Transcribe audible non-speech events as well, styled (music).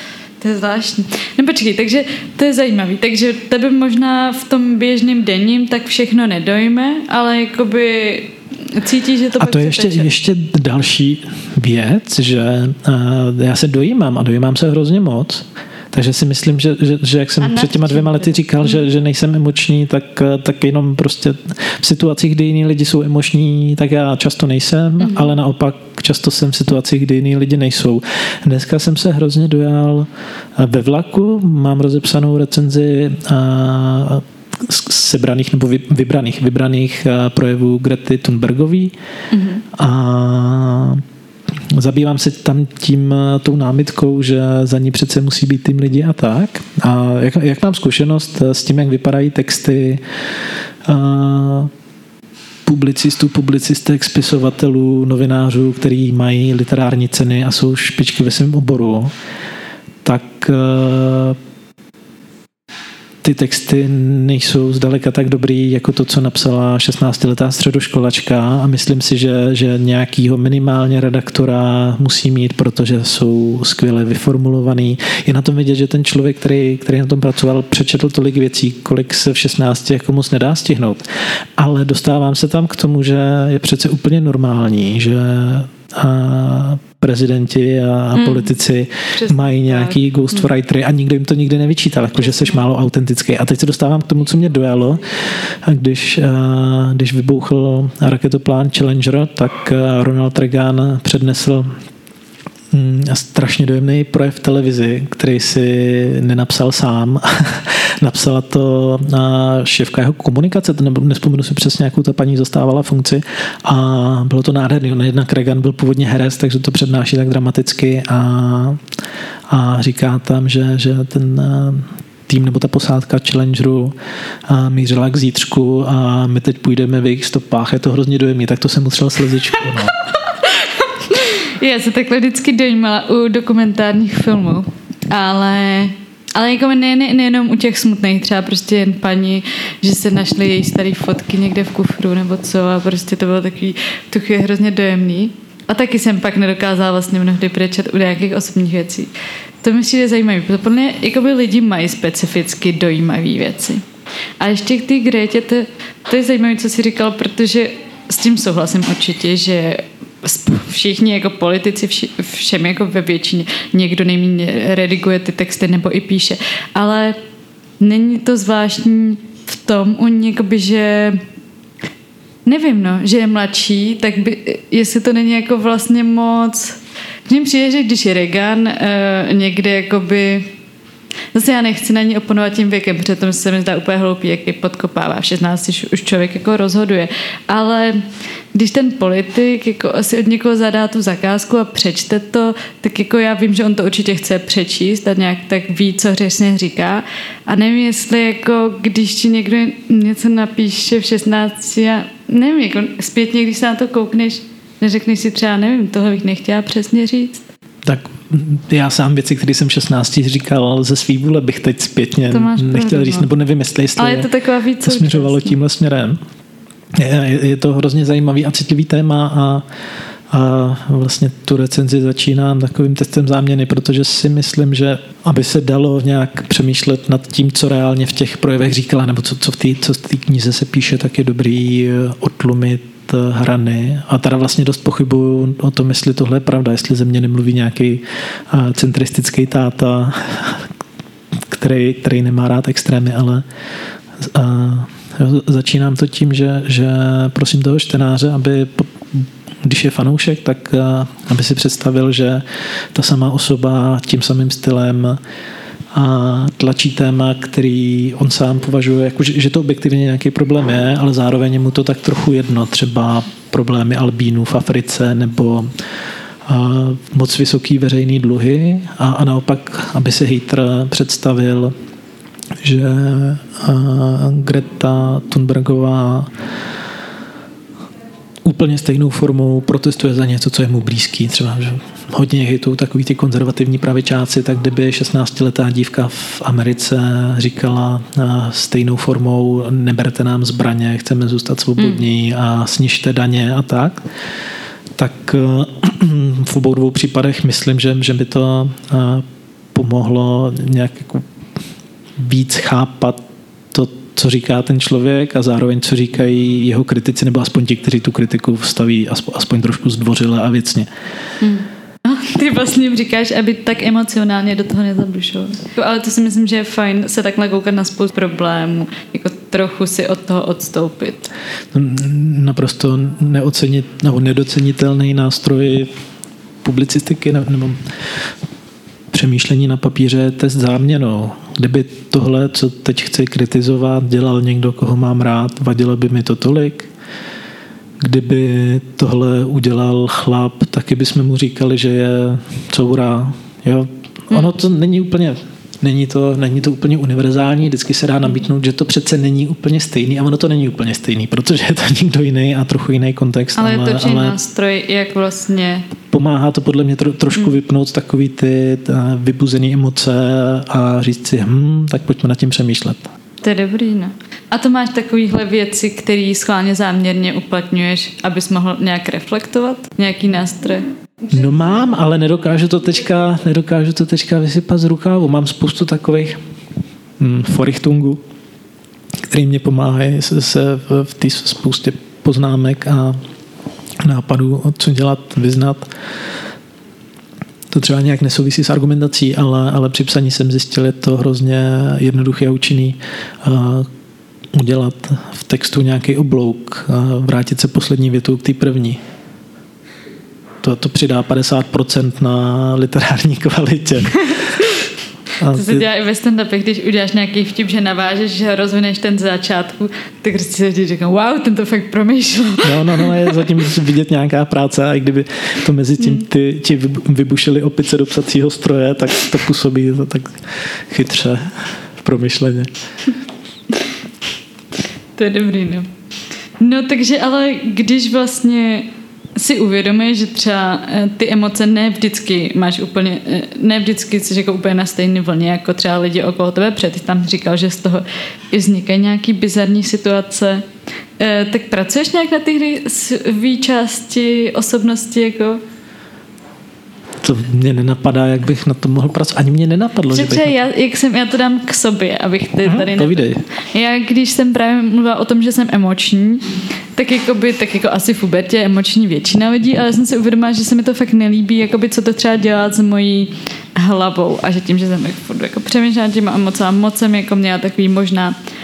To je zvláštní. No počkej, takže to je zajímavý. Takže tebe možná v tom běžném denním tak všechno nedojme, ale jakoby cítí, že to A to je ještě, ještě další věc, že uh, já se dojímám a dojímám se hrozně moc. Takže si myslím, že, že, že jak jsem před těma dvěma lety říkal, že, že nejsem emoční, tak, tak jenom prostě v situacích, kdy jiní lidi jsou emoční, tak já často nejsem, mm-hmm. ale naopak často jsem v situacích, kdy jiní lidi nejsou. Dneska jsem se hrozně dojal ve vlaku, mám rozepsanou recenzi a sebraných nebo vybraných, vybraných eh, projevů Grety Thunbergový mm-hmm. a zabývám se tam tím eh, tou námitkou, že za ní přece musí být tým lidi a tak. A jak, jak mám zkušenost eh, s tím, jak vypadají texty a publicistů, publicistek, spisovatelů, novinářů, který mají literární ceny a jsou špičky ve svém oboru, tak ty texty nejsou zdaleka tak dobrý jako to, co napsala 16-letá středoškolačka a myslím si, že, že nějakýho minimálně redaktora musí mít, protože jsou skvěle vyformulovaný. Je na tom vidět, že ten člověk, který, který na tom pracoval, přečetl tolik věcí, kolik se v 16 jako moc nedá stihnout. Ale dostávám se tam k tomu, že je přece úplně normální, že a prezidenti a hmm. politici Přesně mají nějaký tak. ghostwritery hmm. a nikdo jim to nikdy nevyčítal, jako že jsi málo autentický. A teď se dostávám k tomu, co mě dojalo, když, když vybuchl raketoplán Challenger, tak Ronald Reagan přednesl Mm, strašně dojemný projev v televizi, který si nenapsal sám. (laughs) Napsala to šéfka jeho komunikace, nebo nespomenu si přesně, jakou ta paní zastávala funkci a bylo to nádherný. On jednak Reagan byl původně herec, takže to přednáší tak dramaticky a, a říká tam, že, že ten tým nebo ta posádka Challengeru a mířila k zítřku a my teď půjdeme v jejich stopách. Je to hrozně dojemný, tak to jsem utřel slzičku. No. (laughs) (laughs) Já se takhle vždycky dojímala u dokumentárních filmů, ale ale jako ne, ne, nejenom u těch smutných, třeba prostě jen paní, že se našly její staré fotky někde v kufru nebo co a prostě to bylo takový, to je hrozně dojemný. A taky jsem pak nedokázala vlastně mnohdy prečet u nějakých osobních věcí. To mi přijde zajímavé, protože jakoby lidi mají specificky dojímavé věci. A ještě k té Grétě, to, to je zajímavé, co jsi říkal, protože s tím souhlasím určitě, že všichni jako politici, všem jako ve většině, někdo nejméně rediguje ty texty nebo i píše, ale není to zvláštní v tom u někoby, že nevím, no, že je mladší, tak by, jestli to není jako vlastně moc mně přijde, že když je Reagan uh, někde jakoby zase já nechci na ní oponovat tím věkem, protože to se mi zdá úplně hloupý, jak je podkopává. V 16 už člověk jako rozhoduje. Ale když ten politik jako asi od někoho zadá tu zakázku a přečte to, tak jako já vím, že on to určitě chce přečíst a nějak tak ví, co řešně říká. A nevím, jestli jako když ti někdo něco napíše v 16, já nevím, jako zpětně, když se na to koukneš, neřekneš si třeba, nevím, tohle bych nechtěla přesně říct. Tak já sám věci, které jsem 16 říkal ze svý vůle, bych teď zpětně nechtěl říct, no. nebo nevím, jestli, jestli Ale je to taková víc to směřovalo tímhle směrem. Je, je to hrozně zajímavý a citlivý téma a, a vlastně tu recenzi začínám takovým testem záměny, protože si myslím, že aby se dalo nějak přemýšlet nad tím, co reálně v těch projevech říkala, nebo co, co v té co v knize se píše, tak je dobrý eh, otlumit hrany. A teda vlastně dost pochybuju o tom, jestli tohle je pravda, jestli ze mě nemluví nějaký eh, centristický táta, (laughs) který, který nemá rád extrémy, ale Začínám to tím, že, že prosím toho čtenáře, aby když je fanoušek, tak eh, aby si představil, že ta samá osoba tím samým stylem a tlačí téma, který on sám považuje, jako, že, to objektivně nějaký problém je, ale zároveň je mu to tak trochu jedno, třeba problémy albínů v Africe nebo a moc vysoký veřejný dluhy a, a naopak, aby se Hitler představil že Greta Thunbergová úplně stejnou formou protestuje za něco, co je mu blízký. Třeba že hodně hejtou takový ty konzervativní pravičáci, tak kdyby 16-letá dívka v Americe říkala stejnou formou neberte nám zbraně, chceme zůstat svobodní hmm. a snižte daně a tak, tak (clears throat) v obou dvou případech myslím, že, že by to pomohlo nějak jako víc chápat co říká ten člověk a zároveň, co říkají jeho kritici, nebo aspoň ti, kteří tu kritiku staví aspoň, aspoň trošku zdvořile a věcně. Hmm. Ty vlastně říkáš, aby tak emocionálně do toho nezabrušoval. Ale to si myslím, že je fajn se takhle koukat na spoustu problémů, jako trochu si od toho odstoupit. Naprosto neocenit, nebo nedocenitelný nástroj publicistiky nebo přemýšlení na papíře je test záměnou. Kdyby tohle, co teď chci kritizovat, dělal někdo, koho mám rád, vadilo by mi to tolik? Kdyby tohle udělal chlap, taky bychom mu říkali, že je coura. Jo? Ono to není úplně není to, není to úplně univerzální, vždycky se dá nabídnout, že to přece není úplně stejný a ono to není úplně stejný, protože je to někdo jiný a trochu jiný kontext. Ale, ale je to ale nástroj, jak vlastně... Pomáhá to podle mě tro, trošku hmm. vypnout takový ty vybuzené emoce a říct si, hm, tak pojďme nad tím přemýšlet. To je dobrý, no. A to máš takovýhle věci, které schválně záměrně uplatňuješ, abys mohl nějak reflektovat? Nějaký nástroj? No mám, ale nedokážu to teďka, nedokážu to teďka vysypat z rukávu. Mám spoustu takových hm, forichtungů, který mě pomáhají se, se v, v té spoustě poznámek a nápadů, co dělat, vyznat. To třeba nějak nesouvisí s argumentací, ale, ale při psaní jsem zjistil, je to hrozně jednoduché a účinný uh, udělat v textu nějaký oblouk a vrátit se poslední větou k té první to, to přidá 50% na literární kvalitě. (laughs) A to se dělá i ve stand když uděláš nějaký vtip, že navážeš, že rozvineš ten začátku, tak si ti říkám, wow, ten to fakt promýšlel. (laughs) No, no, no, je zatím vidět nějaká práce a i kdyby to mezi tím hmm. ty, ti vybušili opice do psacího stroje, tak to působí to tak chytře, promyšleně. To je dobrý, no. No takže ale když vlastně si uvědomuješ, že třeba eh, ty emoce ne vždycky máš úplně, eh, ne vždycky jsi jako úplně na stejné vlně, jako třeba lidi okolo tebe před. Ty tam říkal, že z toho i vznikají nějaký bizarní situace. Eh, tak pracuješ nějak na ty svý části osobnosti, jako to mě nenapadá, jak bych na to mohl pracovat. Ani mě nenapadlo. Že, že já, jak jsem, já to dám k sobě, abych ty Aha, tady... Povídej. Já, když jsem právě mluvila o tom, že jsem emoční, tak jako by, tak jako asi v Ubertě je emoční většina lidí, ale jsem si uvědomila, že se mi to fakt nelíbí, jako by co to třeba dělat s mojí hlavou a že tím, že jsem jako, jako přemýšlela těma emocema, moc jsem jako měla takový možná